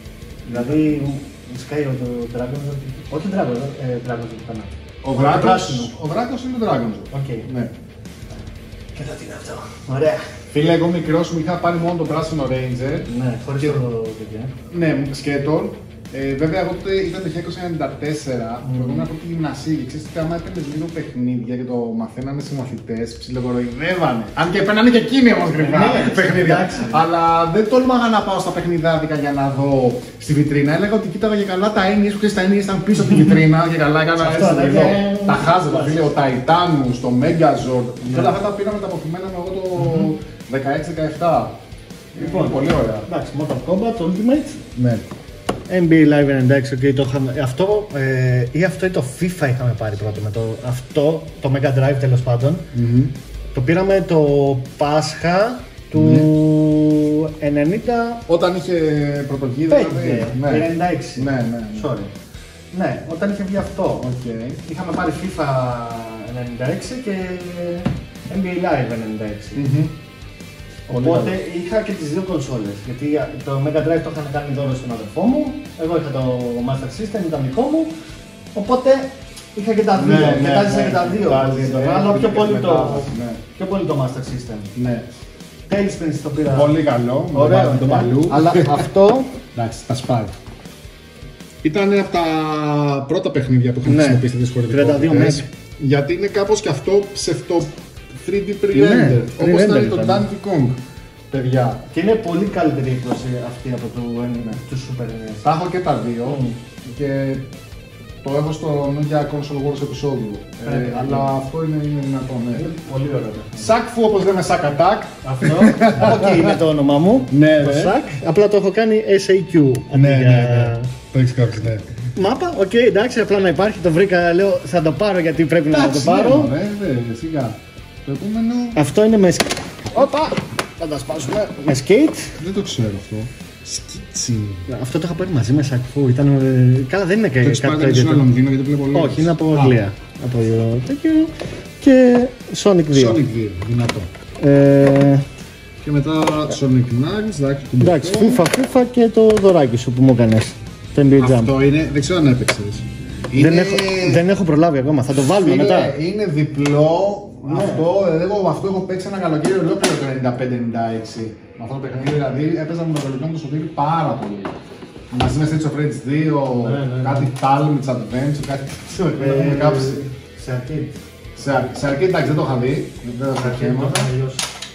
Δηλαδή, μου σκάει το Dragon Zord. Όχι Dragon Zord, ε, Dragon Zord ήταν. Ο Δράκος, πράσινο. ο Δράκος είναι ο Dragon Zord. Οκ. Ναι. Και εδώ τι είναι αυτό. Ωραία. Φίλε, εγώ μικρός μου είχα πάρει μόνο τον πράσινο Ranger. Ναι, χωρίς Και- το τέτοιο. ε. Ναι, σκέτον. Ε, βέβαια, εγώ τότε ήταν το 1994 και εγώ ήμουν από τη γυμνασία και ξέρεις ότι άμα έπαιρνες λίγο παιχνίδια και το μαθαίνανε οι μαθητές, ψιλοκοροϊδεύανε. Αν και παίρνανε και εκείνοι όμως κρυφά Ναι, παιχνίδια. εντάξει. Αλλά δεν τόλμαγα να πάω στα παιχνιδάδικα για να δω στη βιτρίνα. Έλεγα ότι κοίταγα και καλά τα έννοιες που ξέρεις τα έννοιες ήταν πίσω από τη βιτρίνα και καλά έκανα Αυτό, έτσι ναι, εδώ. ναι. Τα χάζευα, φίλε, ο Titanium, το Megazord. Και όλα αυτά τα πήραμε τα αποφημένα μου εγώ το 16-17. Λοιπόν. Λοιπόν, πολύ ωραία. Εντάξει, Mortal Kombat, Ultimate. Ναι. NBA Live 96, okay, το είχαμε. Αυτό ε, ή αυτό ή το FIFA είχαμε πάρει πρώτο με το. Αυτό, το Mega Drive τέλος πάντων. Το πήραμε το Πάσχα του 90. Όταν είχε πρωτογύρο. δηλαδή. Ναι, 96. Ναι, ναι. ναι. Sorry. Ναι, όταν είχε βγει αυτό. Οκ. Είχαμε πάρει FIFA 96 και NBA Live 96. Μμμ. Πολύ Οπότε καλό. είχα και τις δύο κονσόλες. Γιατί το Mega Drive το είχαν κάνει δώρο στον αδερφό μου. Εγώ είχα το Master System, ήταν δικό μου. Οπότε είχα και τα δύο. Ναι, και ναι, τάζησα ναι, και τα δύο. τάζεις, Το ναι, άλλο και πιο και πολύ το, μετάβαση, ναι. πιο πολύ το Master System. Ναι. Tailspins το πήρα. Πολύ καλό. Ωραίο. με το ναι. παλού. Αλλά αυτό Εντάξει, τα σπάει. Ήταν από τα πρώτα παιχνίδια που είχαν Ναι. χρησιμοποιήσει τις 32 χωρητικότητες. meg. Γιατί είναι κάπως και αυτό ψευτο 3D Ναι, pre-render. Όπως pre-render ήταν το ήταν. Donkey Kong. Παιδιά, και είναι πολύ καλύτερη έκδοση αυτή από το, του Super NES. τα έχω και τα δύο Μμ. και το έχω στο νου για Console Wars επεισόδιο. Ε, Πρέπει. αλλά αυτό είναι, είναι δυνατό, ναι. Είναι πολύ ωραίο. Σάκφου όπως λέμε Sack Attack. Αυτό, ok είναι το όνομά μου. Ναι, το ναι. SAC. Απλά το έχω κάνει SAQ. αντί Ναι, για- ναι, ναι. Το έχεις κάποιος, ναι. Μάπα, οκ, εντάξει, απλά να υπάρχει. Το βρήκα, λέω θα το πάρω γιατί πρέπει να το Εντάξει, πάρω. ναι, μωρέ, δε, σιγά. Το επόμενο Αυτό είναι με. σκ- Όπα! Θα τα σπάσουμε. Με skate. δεν το ξέρω αυτό. Σκίτσι. Αυτό το είχα πάρει μαζί με σακφού. Ήταν. ε, Καλά, δεν είναι και Το έχεις κάτι πάρει το δεν ίδιο. Λονδίνο γιατί βλέπω λίγο. Όχι, είναι από Α, Αγγλία. Από τέτοιο. Και Sonic 2. Sonic 2, δυνατό. Ε, Και μετά Sonic Knuckles, εντάξει. κουμπί. εντάξει, FIFA, FIFA και το δωράκι σου που μου έκανες. Το NBA Jam. Αυτό είναι, δεν ξέρω αν έπαιξες. Δεν, έχω, δεν έχω προλάβει ακόμα, θα το βάλουμε Φίλε, μετά. Είναι διπλό. Ναι. Αυτό, ε, εγώ με αυτό έχω παίξει ένα καλοκαίρι ολόκληρο το 95-96. Με αυτό το παιχνίδι δηλαδή έπαιζα με τον κολλητό μου το Σωτήρι πάρα πολύ. Μαζί με Streets of Rage 2, Ναι, ναι, ναι. κάτι Talmage Adventure, κάτι τέτοιο. Ε, Έχουμε κάψει. Σε arcade. Σε, αρ- σε αρκετή εντάξει δεν το είχα δει, δεν το Σε arcade το έμαθα. είχα τελειώσει.